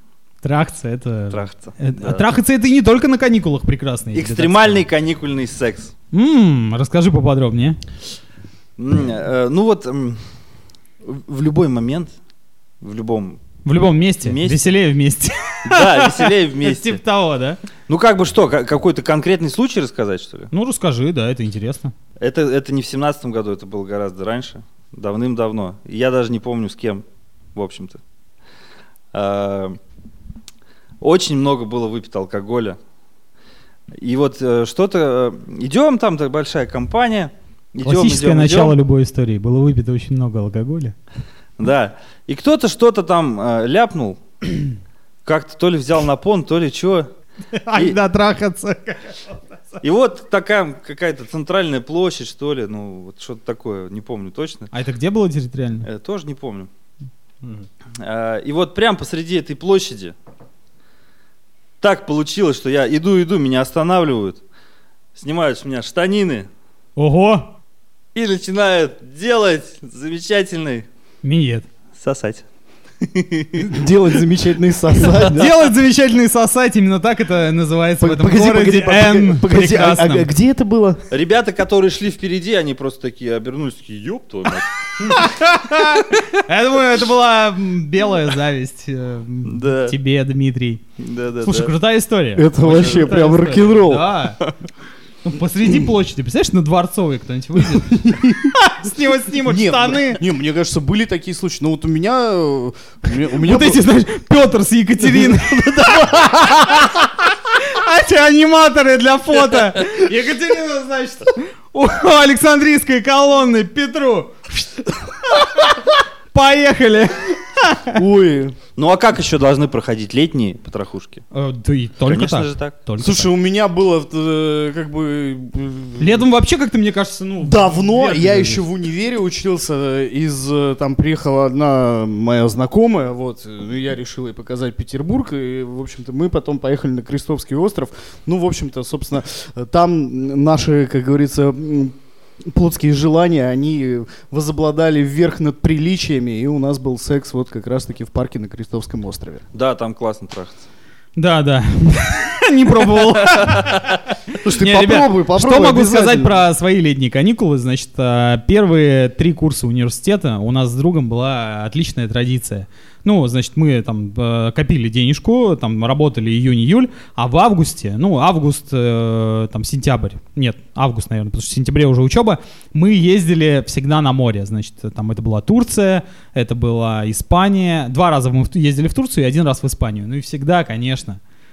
Трахаться, это... Трахаться. это- да. а Трахаться это и не только на каникулах прекрасно. Экстремальный каникульный секс. скажу. М, расскажи поподробнее. Э, Ну вот, в любой момент, в любом... В любом месте, Вместе. веселее вместе. Да, веселее вместе. Типа того, да? Ну как бы что, ка- какой-то конкретный случай рассказать, что ли? Ну, расскажи, да, это интересно. Это, это не в семнадцатом году, это было гораздо раньше, давным-давно. Я даже не помню с кем, в общем-то. А, Очень много было выпито алкоголя. И вот э, что-то... э, Идем, там большая компания. Идем, Классическое идем, начало идем. любой истории. Было выпито очень много алкоголя. Да. И кто-то что-то там э, ляпнул. Как-то то ли взял на пон, то ли. И- да, трахаться. И вот такая какая-то центральная площадь, что ли, ну, вот что-то такое, не помню точно. А это где было территориально? Э, тоже не помню. А, и вот прям посреди этой площади так получилось, что я иду, иду, меня останавливают, снимают с меня штанины Ого! и начинают делать замечательный Минет. сосать. Делать замечательный сосать, да? Делать замечательный сосать, именно так это называется в этом Погоди, городе погоди, Н погоди, погоди, а- а где это было? Ребята, которые шли впереди, они просто такие обернулись, такие, ёб твою мать». Я думаю, это была белая зависть э, тебе, Дмитрий. Слушай, крутая история. Это вообще прям рок-н-ролл. Ну, посреди площади, представляешь, на Дворцовой кто-нибудь выйдет, с него снимут штаны. Не, мне кажется, были такие случаи. Ну вот у меня... э, У меня, у меня Вот эти, знаешь, Петр с Екатериной. А эти аниматоры для фото. Екатерина, значит, у Александрийской колонны Петру. Поехали. Ой. Ну а как еще должны проходить летние потрохушки? Э, Да и только Конечно так. же так. Только Слушай, у меня было э, как бы... э, Летом вообще как-то, мне кажется, ну... Давно, вверх я лезет. еще в универе учился, э, из, э, там приехала одна моя знакомая, вот, э, ну, я решил ей показать Петербург, и, в общем-то, мы потом поехали на Крестовский остров, ну, в общем-то, собственно, э, там наши, как говорится, м, плотские желания, они возобладали вверх над приличиями, и у нас был секс вот как раз-таки в парке на Крестовском острове. Да, там классно трахаться. Да, да. Не пробовал. Слушай, ты Не, ребят, попробуй, попробуй Что могу сказать про свои летние каникулы? Значит, а, первые три курса университета у нас с другом была отличная традиция. Ну, значит, мы там э, копили денежку, там работали июнь-июль, а в августе, ну, август, э, там, сентябрь, нет, август, наверное, потому что в сентябре уже учеба, мы ездили всегда на море, значит, там это была Турция, это была Испания, два раза мы ездили в Турцию и один раз в Испанию, ну и всегда, конечно,